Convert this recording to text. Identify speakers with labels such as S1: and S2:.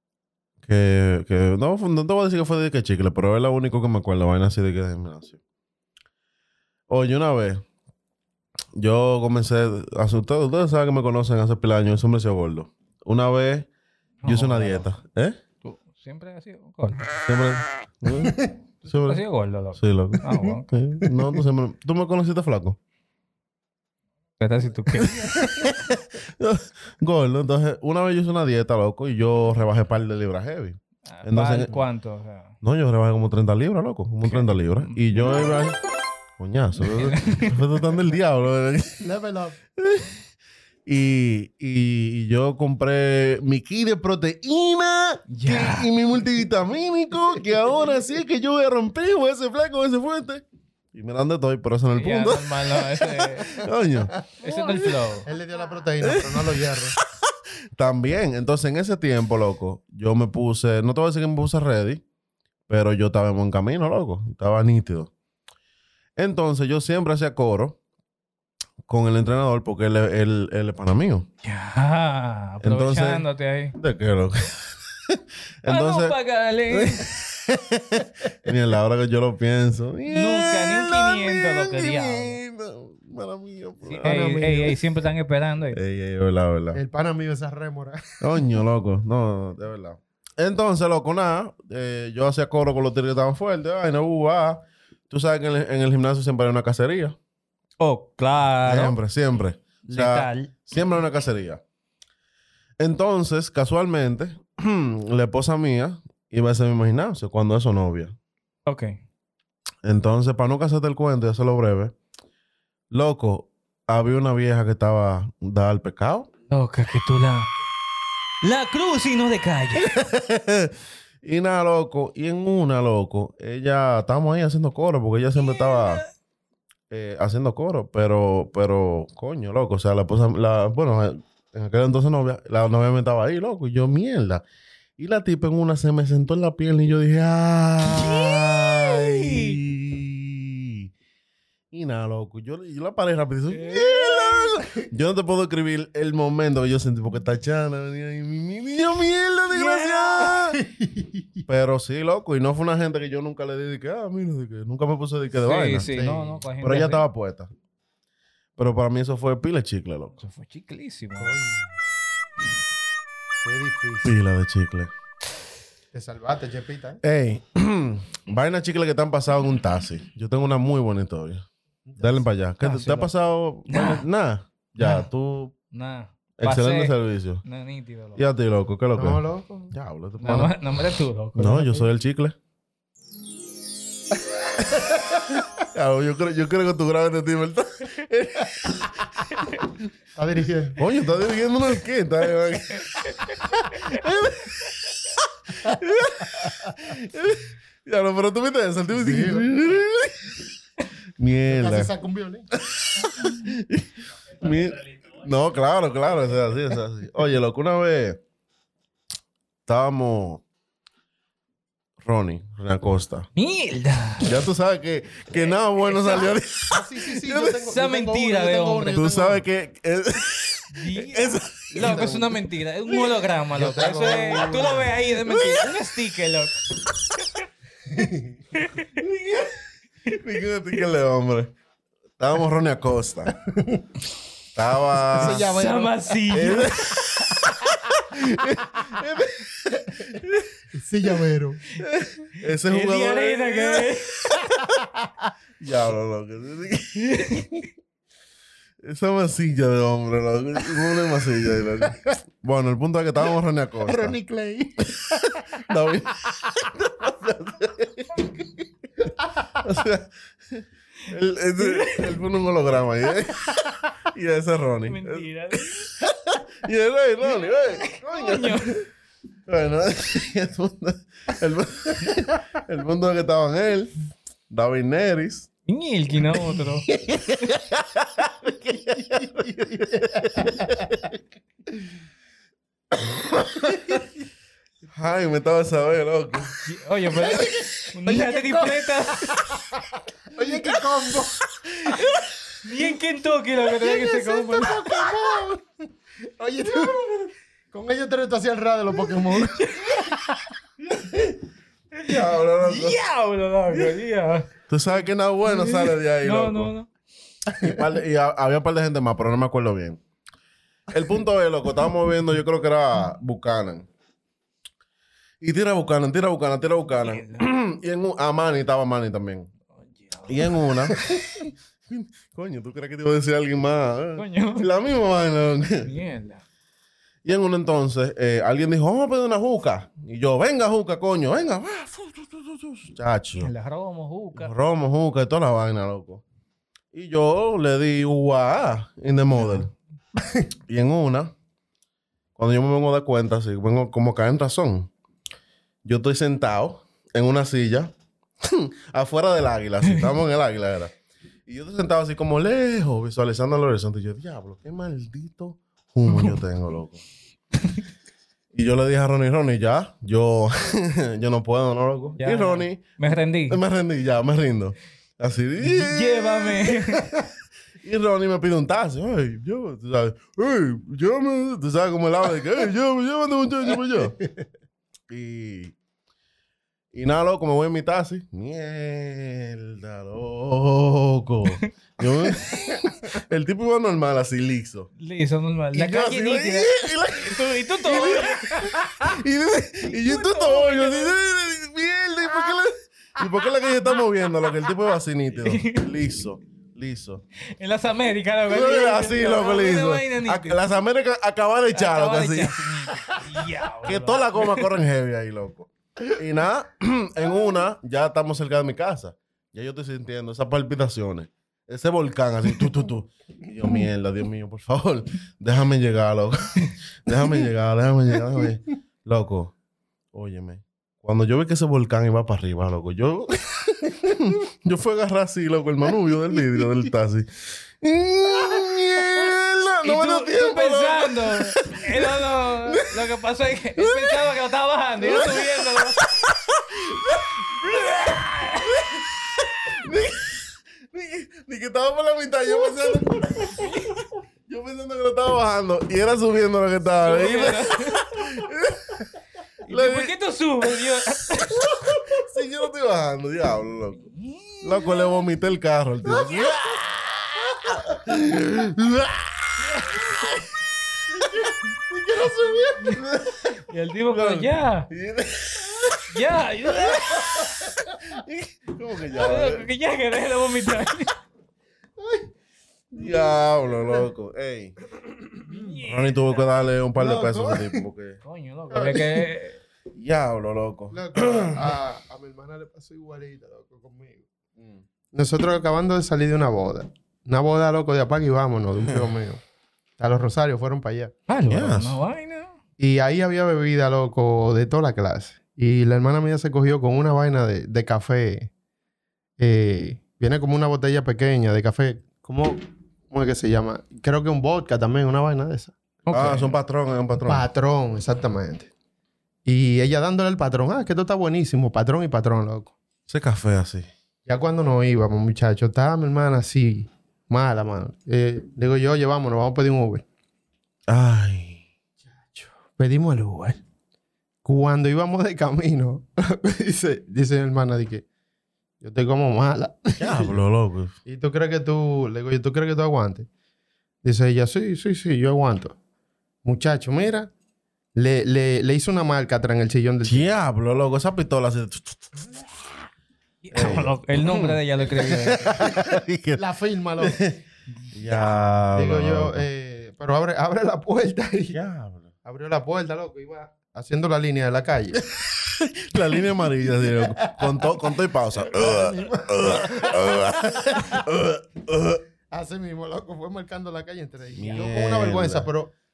S1: que, que no, no te voy a decir que fue de que chicle, pero es lo único que me acuerdo, vaina así de que de gimnasio. Oye, una vez yo comencé ustedes, ustedes saben que me conocen hace pila años, siempre he sido gordo. Una vez yo hice una
S2: No,
S1: dieta, ¿eh?
S2: Tú siempre has sido gordo.
S1: Siempre, ¿eh?
S2: Has
S1: Siempre-
S2: sido gordo, loco.
S1: Sí, loco.
S2: Ah, bueno.
S1: Sí. No, tú, siempre- ¿Tú me conociste flaco?
S2: Si tú quieres.
S1: Gordo. Entonces, una vez yo hice una dieta, loco, y yo rebajé par de libras heavy. Entonces-
S2: ¿Cuál- ¿Cuánto? O sea,
S1: No, yo rebajé como 30 libras, loco. Como 30 libras. Y yo iba ahí. Coñazo. Fue tan del diablo.
S3: Level up.
S1: Y, y, y yo compré mi kit de proteína que- y mi multivitamínico. Que ahora sí es que yo voy a romper, voy a ser flaco, ser fuerte. Y mira dónde estoy, pero eso no es el
S2: Ya,
S1: punto.
S2: normal, no, ese,
S1: Coño.
S2: ese es el flow.
S3: Él le dio la proteína, pero no los hierros.
S1: También, entonces en ese tiempo, loco, yo me puse, no te voy a decir que me puse ready, pero yo estaba en buen camino, loco. Estaba nítido. Entonces yo siempre hacía coro con el entrenador porque él, él, él es pana mío.
S2: Ya,
S1: Entonces-
S2: aprovechándote ahí.
S1: ¿De qué, loco?
S2: Vamos
S1: Entonces. ni en la hora que yo lo pienso.
S2: Nunca, ni un 500 lo quería.
S1: Para mí, yo,
S2: Sí,
S1: para
S2: ey,
S1: mí.
S2: ey, ey, siempre están esperando.
S1: Ey, ey, verdad, verdad.
S3: El pana mío, esa rémora.
S1: Coño, loco. No, de verdad. Entonces, loco, nada. eh, yo hacía coro con los tigres que estaban fuertes. Ay, no hubo. ah. Tú sabes que en el, en el gimnasio siempre hay una cacería.
S2: Oh, claro.
S1: Siempre, siempre. O sea,
S2: Letal.
S1: siempre hay una cacería. Entonces, casualmente, la esposa mía iba a ser mi gimnasio cuando es su novia.
S2: Ok.
S1: Entonces, para no casarte el cuento y hacerlo breve, loco, había una vieja que estaba dada al pecado.
S2: Loca, que tú la... La cruz y no de calle.
S1: y nada, loco. Y en una, loco, ella, estábamos ahí haciendo coro, porque ella siempre estaba eh, haciendo coro, pero, pero, coño, loco, o sea, la esposa, la, bueno, en aquel entonces novia, la novia me estaba ahí, loco, y yo, mierda. Y la tipa en una se me sentó en la piel y yo dije, ay. Y nada, loco, yo, yo la paré. "Mierda". Yo no te puedo escribir el momento que yo sentí porque Tachana venía y mi, mi, mi- yo, mierda, desgraciada. Pero sí, loco, y no fue una gente que yo nunca le di que, ah, mira, de que nunca me puse de que de vaina.
S2: Sí, sí,
S3: Sí.
S2: no, no. con gente
S1: Pero ella
S2: así.
S1: estaba puesta. Pero para mí eso fue pila de chicle, loco.
S2: Eso fue chiclísimo.
S3: Qué difícil.
S1: Pila de chicle.
S3: Te salvaste, Chepita.
S1: Ey,
S3: ¿eh?
S1: vaina chicle que te han pasado en un taxi. Yo tengo una muy buena historia. Dale para allá. ¿Qué te, te ha pasado?
S2: Nah.
S1: Nada. Ya,
S2: Nah.
S1: tú.
S2: Nada.
S1: Excelente
S2: Pasé.
S1: servicio.
S2: No, nítido, loco.
S1: ¿Y a ti, loco? ¿Qué es lo que?
S3: No, loco.
S1: Diablo, este
S2: No, no, no me eres tú, loco.
S1: No, yo soy el chicle. Claro, yo, creo, yo creo que tú grabas de ti, ¿verdad?
S3: Está dirigiendo.
S1: Coño, estás dirigiendo una orquesta. eh. Diablo, pero tú viste eso. El tipo
S3: Casi
S1: Mierda.
S3: saca un violín.
S1: No, claro, claro, es así, es así. Oye, lo que una vez estábamos Ronnie, Ronnie Acosta.
S2: ¡Mierda!
S1: Ya tú sabes que, que nada bueno salió de...
S3: Ah, sí, sí, sí. Yo tengo,
S2: Esa
S3: yo
S2: mentira
S3: uno,
S2: de
S3: tengo
S2: hombre.
S3: uno,
S1: Tú sabes
S3: uno.
S1: que... eh, eso-
S2: Loco, es una mentira. Es un holograma, loco. Eso es- tú lo ves ahí de mentira. Un sticker, loco.
S1: Fíjate que le hombre. Estábamos Ronnie Acosta. Estaba...
S2: Esa masilla.
S1: Ese-
S3: Sí, llavero.
S1: Ese jugador...
S2: arena que es.
S1: Loco. Esa masilla de hombre, loco. Una masilla. loco. Bueno, el punto es que estábamos Ronnie Acosta.
S3: Ronnie Clay.
S1: David. o sea, él, él- pone un holograma. ¿eh? Y ese es Ronnie.
S2: Mentira.
S1: Y él, hey, Ronnie, hey, coño. Bueno, el punto, el, el es que estaban él, David Neris,
S2: Ñilki, no otro.
S1: Jaime estaba a saber, loco.
S2: Oye, pero. Hija de tripleta.
S3: Oye, qué combo.
S2: Ni en Kentucky lo que tenía que ser como.
S3: Oye, tú. Con ellos te hacia el radio de los Pokémon.
S1: Diablo, loco.
S2: Diablo, loco, ya.
S1: Tú sabes que nada bueno sale de ahí,
S2: No,
S1: loco.
S2: no, no.
S1: Y, par había un par de gente más, pero no me acuerdo bien. El punto es, loco, estábamos viendo, yo creo que era Buchanan. Y tira Buchanan, tira Buchanan, tira Buchanan. y en un, a Manny estaba Manny también. Y en una. Coño, ¿tú crees que te iba a decir alguien más?
S2: Coño.
S1: La misma vaina.
S2: Mierda.
S1: Y en un entonces, eh, alguien dijo, vamos a pedir una juca. Y yo, venga, juca, coño, venga. va. Chacho.
S2: El romo, juca.
S1: Romo, juca y toda la vaina, loco. Y yo le di UA in the model. y en una, cuando yo me vengo a dar cuenta, así, vengo como caer en razón. Yo estoy sentado en una silla afuera del águila, así, estábamos en el águila, era. Y yo te sentaba así como lejos, visualizando el horizonte. Y yo, diablo, qué maldito humo yo tengo, loco. y yo le dije a Ronnie, Ronnie, ya, yo, yo no puedo, ¿no, loco?
S2: Ya.
S1: Y Ronnie,
S2: Me rendí.
S1: me rendí, ya, me rindo. Así,
S2: Llévame.
S1: y Ronnie me pide un taxi. Ay, yo, tú sabes, ay, llévame, tú sabes, como el lado de que, ay, llévame, llévame, muchacho, llévame yo. Y, y nada, loco, me voy en mi taxi. Mierda, loco. Yo me- el tipo iba normal, así, liso.
S2: Listo, normal. La
S1: Y yo
S2: calle
S1: así,
S2: nítida.
S1: y la-
S2: Y tú, y tú todo.
S1: y, y yo estoy todo, yo así, mierda, ¿y por qué la, y por qué la calle está moviendo? Lo que el tipo iba así nítido. Liso, liso.
S2: En las Américas, loco.
S1: Así, loco, liso. Las Américas acaban de echar, loco, así. Que todas las gomas corren heavy ahí, loco. Y nada, en una, ya estamos cerca de mi casa. Ya yo estoy sintiendo esas palpitaciones. Ese volcán así, tú, tú, tú. Y yo, mierda, Dios mío, por favor, déjame llegar, loco. Déjame llegar, déjame llegar. déjame- Loco, óyeme. Cuando yo vi que ese volcán iba para arriba, loco, yo... yo fui a agarrar así, loco, el manubrio del vidrio del taxi. ¡Mierda! No me
S2: tú
S1: tiempo,
S2: pensando. eh, no, no, lo que pasó es que él pensaba que lo estaba bajando y yo subiendo.
S1: Ni, ni que estaba por la mitad, yo pensando. yo pensando que lo estaba bajando y era subiendo lo que estaba.
S2: Y ¿Por qué tú subes? Yo,
S1: Sí, yo no estoy bajando, diablo, loco. Loco, le vomité el carro al tío.
S2: y el tipo, como, ya, ya, ya.
S1: ¿Cómo que ya?
S2: Que ya que deje de vomitar.
S1: Diablo, loco. Ey. Ronnie tuvo que darle un par de
S3: Loco.
S1: pesos a ese tipo porque.
S2: Coño, loco. Es que.
S1: Diablo, loco.
S3: Loco, a, a mi hermana le pasó igualita, loco, conmigo. Nosotros acabando de salir de una boda. Una boda, loco, de apaga y vámonos, de un tío mío. A los Rosarios fueron para allá.
S2: Ah, no,
S1: Yes.
S2: no vaina.
S3: Y ahí había bebida, loco, de toda la clase. Y la hermana mía se cogió con una vaina de, de café. Eh, viene como una botella pequeña de café. ¿Cómo, ¿Cómo es que se llama? Creo que un vodka también, una vaina de esa.
S1: Ah,
S2: Ok.
S1: son patrones, es un patrón.
S3: Patrón, exactamente. Y ella dándole al patrón, ah, que esto está buenísimo, patrón y patrón, loco.
S1: Ese café así.
S3: Ya cuando nos íbamos, muchachos, estaba mi hermana así, mala, mano. Eh, digo yo, oye, vámonos, vamos a pedir un Uber.
S1: Ay.
S3: Pedimos el Uber. Cuando íbamos de camino, dice, dice mi hermana, di que yo estoy como mala.
S1: Diablo, loco.
S3: ¿Y tú crees que tú, le digo, ¿y tú crees que tú aguantes? Dice ella, sí, sí, sí, yo aguanto. Muchacho, mira, le, le, le hizo una marca atrás en el sillón del
S1: Diablo, loco. Esa pistola así.
S2: Loco, El nombre de ella lo
S1: que-
S3: La firma, loco.
S1: Diablo.
S3: Digo yo,
S1: loco.
S3: eh, pero abre, abre la puerta. Y abrió la puerta, loco. Iba haciendo la línea de la calle.
S1: La línea amarilla, así, loco. Con todo con todo y pausa.
S3: Así mismo, loco. Fue marcando la calle entre ellos. Yo con
S1: Mierda.
S3: una vergüenza, pero